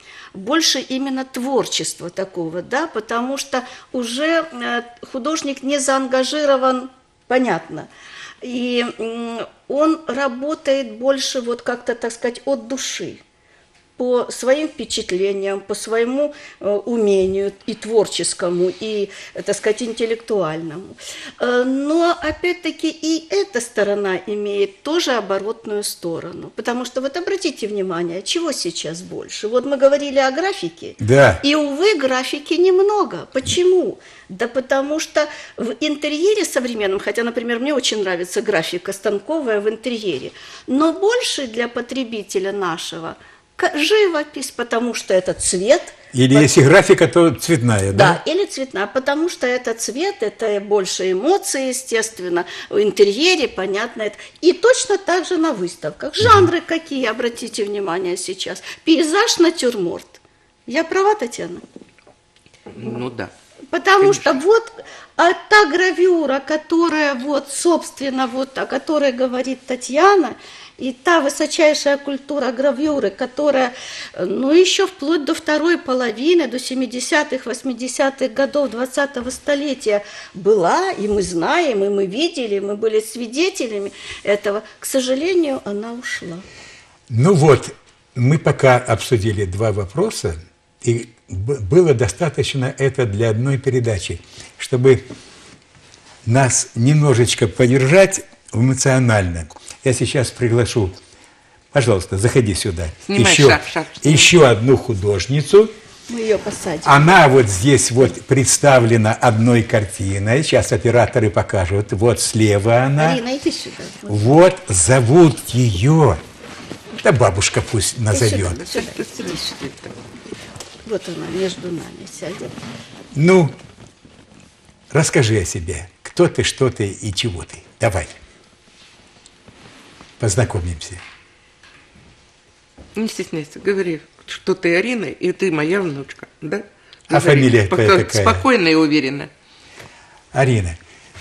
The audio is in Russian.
больше именно творчества такого, да, потому что уже э, художник не заангажирован, понятно, и он работает больше вот как-то, так сказать, от души по своим впечатлениям, по своему э, умению и творческому, и, так сказать, интеллектуальному. Э, но, опять-таки, и эта сторона имеет тоже оборотную сторону. Потому что, вот обратите внимание, чего сейчас больше? Вот мы говорили о графике, Да. и, увы, графики немного. Почему? Да потому что в интерьере современном, хотя, например, мне очень нравится графика станковая в интерьере, но больше для потребителя нашего живопись, потому что это цвет. Или если графика, то цветная, да, да? или цветная, потому что это цвет, это больше эмоций, естественно, в интерьере, понятно это. И точно так же на выставках. Жанры какие, обратите внимание сейчас. Пейзаж, натюрморт. Я права, Татьяна? Ну да. Потому что вот а та гравюра, которая вот, собственно, вот о которой говорит Татьяна, и та высочайшая культура гравюры, которая, ну, еще вплоть до второй половины, до 70-х, 80-х годов 20-го столетия была, и мы знаем, и мы видели, мы были свидетелями этого, к сожалению, она ушла. Ну вот, мы пока обсудили два вопроса, и было достаточно это для одной передачи, чтобы нас немножечко поддержать эмоционально. Я сейчас приглашу, пожалуйста, заходи сюда. Снимай еще, шарф, шарф еще одну художницу. Мы ее посадим. Она вот здесь вот представлена одной картиной. Сейчас операторы покажут. Вот слева она. Арина, иди сюда. Вот зовут ее. Да бабушка пусть Иди назовет. сюда, сюда, сюда. Вот она между нами сядет. Ну, расскажи о себе. Кто ты, что ты и чего ты. Давай. Познакомимся. Не стесняйся, говори, что ты Арина, и ты моя внучка, да? А Говори. фамилия Пока твоя какая? Спокойно и уверенно. Арина,